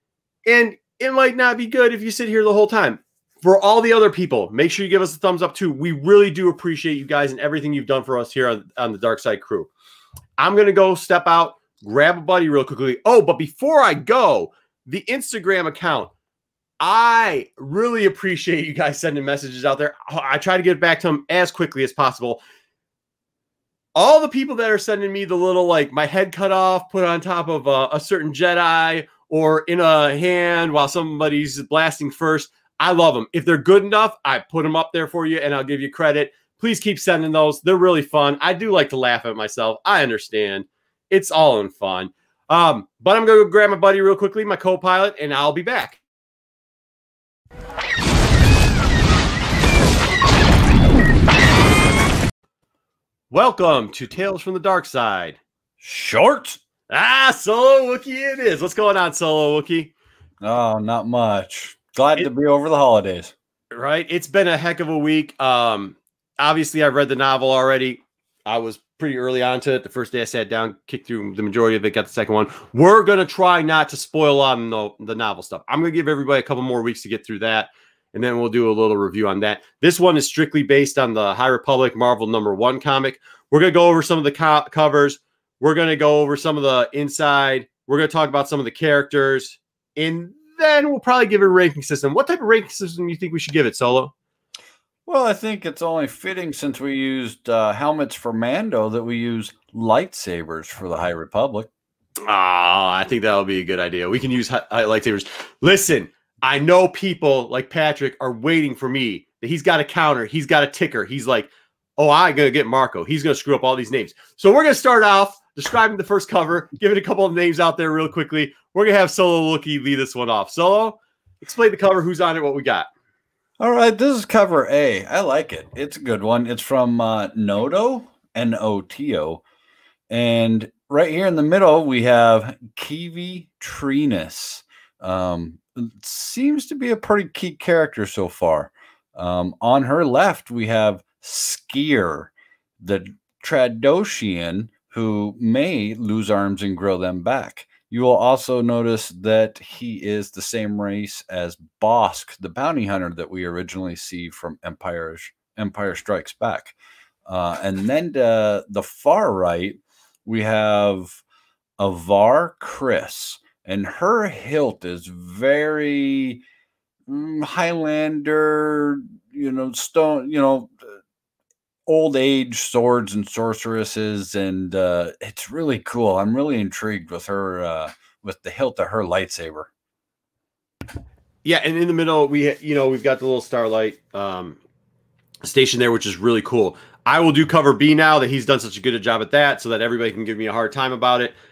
and it might not be good if you sit here the whole time for all the other people, make sure you give us a thumbs up too. We really do appreciate you guys and everything you've done for us here on, on the Dark Side Crew. I'm going to go step out, grab a buddy real quickly. Oh, but before I go, the Instagram account. I really appreciate you guys sending messages out there. I try to get back to them as quickly as possible. All the people that are sending me the little like my head cut off, put on top of a, a certain Jedi, or in a hand while somebody's blasting first. I love them. If they're good enough, I put them up there for you and I'll give you credit. Please keep sending those. They're really fun. I do like to laugh at myself. I understand. It's all in fun. Um, but I'm going to go grab my buddy real quickly, my co pilot, and I'll be back. Welcome to Tales from the Dark Side. Short. Ah, Solo Wookie it is. What's going on, Solo Wookie? Oh, not much. Glad it, to be over the holidays. Right. It's been a heck of a week. Um, obviously, I've read the novel already. I was pretty early on to it. The first day I sat down, kicked through the majority of it, got the second one. We're gonna try not to spoil on the, the novel stuff. I'm gonna give everybody a couple more weeks to get through that, and then we'll do a little review on that. This one is strictly based on the High Republic Marvel number one comic. We're gonna go over some of the co- covers. We're gonna go over some of the inside. We're gonna talk about some of the characters. and then we'll probably give it a ranking system. What type of ranking system do you think we should give it, Solo? Well, I think it's only fitting since we used uh, helmets for Mando that we use lightsabers for the High Republic. Ah, I think that would be a good idea. We can use hi- hi- lightsabers. Listen, I know people like Patrick are waiting for me. That he's got a counter, he's got a ticker. He's like, "Oh, I'm gonna get Marco. He's gonna screw up all these names." So we're gonna start off describing the first cover, giving a couple of names out there real quickly. We're gonna have Solo Wookie lead this one off. Solo, explain the cover. Who's on it? What we got? All right, this is cover A. I like it. It's a good one. It's from uh, Noto, N O T O, and right here in the middle we have Keeve Trennis. Um, seems to be a pretty key character so far. Um, on her left we have Sskeer, the Trandoshan who may lose arms and grow them back. You will also notice that he is the same race as Bossk, the bounty hunter that we originally see from Empire, Empire Strikes Back. Uh, and then to the far right, we have Avar Chris, and her hilt is very mm, Highlander, you know, stone, you know, old age swords and sorceresses, and uh, it's really cool. I'm really intrigued with her uh, with the hilt of her lightsaber. Yeah, and in the middle, we you know we've got the little starlight um, station there, which is really cool. I will do cover B now that he's done such a good job at that, so that everybody can give me a hard time about it.